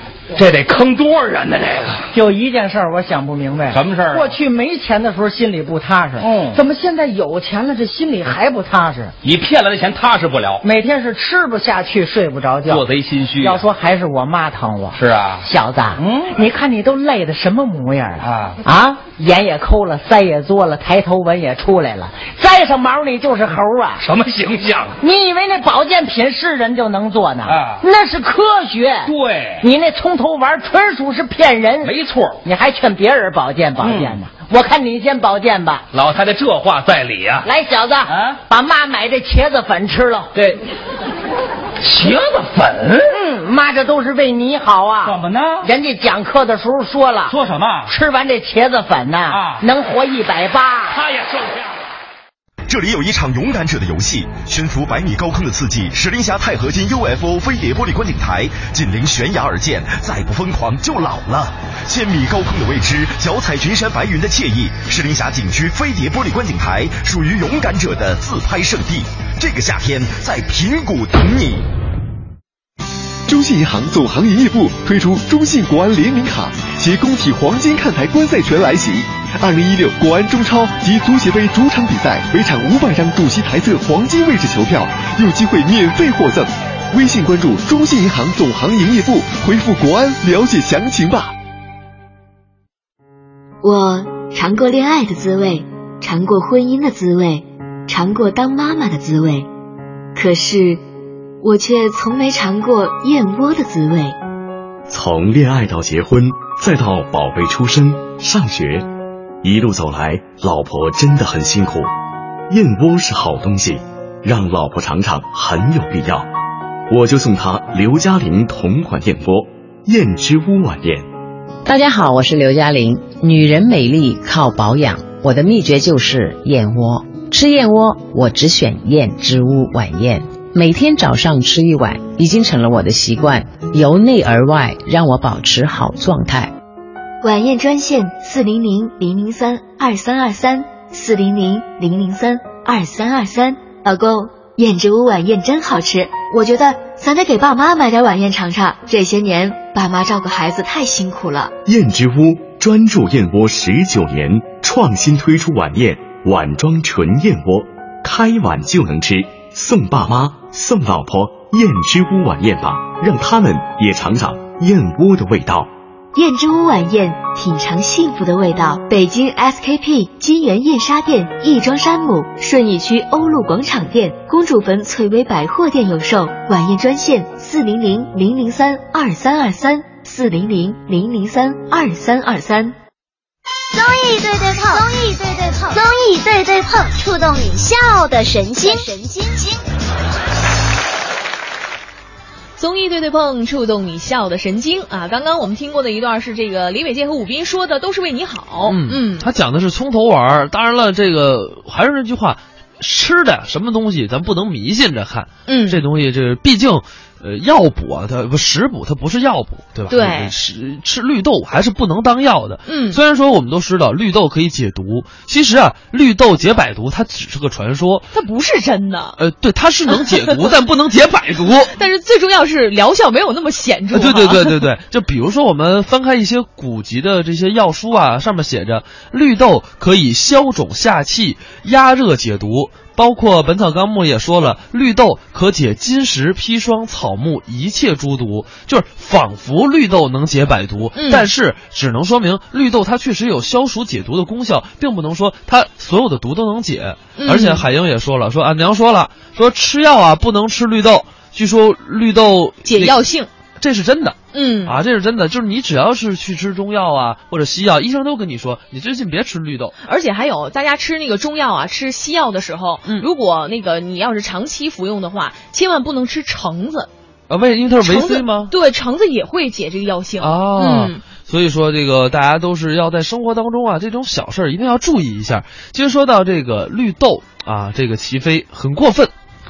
这得坑多少人呢？这个就一件事儿，我想不明白，什么事儿啊过去没钱的时候心里不踏实，嗯怎么现在有钱了，这心里还不踏实？你骗来的钱踏实不了，每天是吃不下去，睡不着觉，做贼心虚。要说还是我妈疼我。是啊，小子，嗯你看你都累的什么模样了啊啊！眼也抠了，腮也作了，抬头纹也出来了，栽上毛你就是猴啊！什么形象？你以为那保健品是人就能做呢？啊那是科学。对你那葱头丸纯属是骗人。没错，嗯你还劝别人保健保健呢？我看你先保健吧。老太太这话在理啊。来，小子，啊把妈买这茄子粉吃了。这茄子粉嗯，妈这都是为你好啊。怎么呢人家讲课的时候说了，说什么？吃完这茄子粉呐、啊能活一百八。他也受骗了。这里有一场勇敢者的游戏，悬浮百米高空的刺激，石林峡钛合金 UFO 飞碟玻璃观景台，紧邻悬崖而建，再不疯狂就老了。千米高空的未知，脚踩群山白云的惬意，石林峡景区飞碟玻璃观景台属于勇敢者的自拍圣地。这个夏天，在平谷等你。中信银行总行营业部推出中信国安联名卡携工体黄金看台观赛权来袭。二零一六国安中超及足协杯主场比赛，每场五百张主席台侧黄金位置球票，有机会免费获赠。微信关注中信银行总行营业部，回复“国安”了解详情吧。我尝过恋爱的滋味，尝过婚姻的滋味，尝过当妈妈的滋味，可是我却从没尝过燕窝的滋味。从恋爱到结婚，再到宝贝出生、上学，一路走来，老婆真的很辛苦。燕窝是好东西，让老婆尝尝很有必要。我就送她刘嘉玲同款燕窝，燕之屋晚宴。大家好，我是刘嘉玲。女人美丽靠保养，我的秘诀就是燕窝。吃燕窝，我只选燕之屋晚宴，每天早上吃一碗，已经成了我的习惯，由内而外让我保持好状态。晚宴专线四零零零零三二三二三四零零零零三二三二三，老公，燕之屋晚宴真好吃，我觉得咱得给爸妈买点晚宴尝尝。这些年爸妈照顾孩子太辛苦了。燕之屋专注燕窝十九年，创新推出晚宴碗装纯燕窝，开碗就能吃，送爸妈送老婆燕之屋晚宴吧，让他们也尝尝燕窝的味道。燕之屋晚宴，品尝幸福的味道。北京 SKP 金源燕莎店、亦庄山姆、顺义区欧陆广场店、公主坟翠微百货店有售。晚宴专线：四零零零零三二三二三，四零零零零三二三二三。综艺对对碰，综艺对对碰，综艺对对碰，触动你笑的神经，神经经。综艺对对碰，触动你笑的神经啊！刚刚我们听过的一段是这个李伟健和武斌说的，都是为你好。嗯嗯，他讲的是从头玩儿。当然了，这个还是那句话，吃的什么东西咱不能迷信着看。嗯，这东西这毕竟，呃，药补啊，它不食补，它不是药补，对吧？对吃吃绿豆还是不能当药的。嗯虽然说我们都知道绿豆可以解毒，其实啊，绿豆解百毒它只是个传说。它不是真 的，呃，对，它是能解毒，但不能解百毒。 但是最重要是疗效没有那么显著、呃啊。对对对对对，就比如说我们翻开一些古籍的这些药书啊，上面写着绿豆可以消肿下气、压热解毒。包括《本草纲目》也说了，绿豆可解金石、砒霜、草木一切诸毒，就是仿佛绿豆能解百毒，嗯但是只能说明绿豆它确实有消暑解毒的功效，并不能说它所有的毒都能解。嗯而且海英也说了，说俺啊娘说了，说吃药啊不能吃绿豆，据说绿豆解那药性。这是真的。嗯啊，这是真的，就是你只要是去吃中药啊或者西药，医生都跟你说，你最近别吃绿豆。而且还有，大家吃那个中药啊，吃西药的时候，嗯如果那个你要是长期服用的话，千万不能吃橙子。啊，为因为它是维橙 C 子吗？？对，橙子也会解这个药性。啊，嗯， 所以说这个大家都是要在生活当中啊，这种小事儿一定要注意一下。其实说到这个绿豆啊，这个齐飞很过分，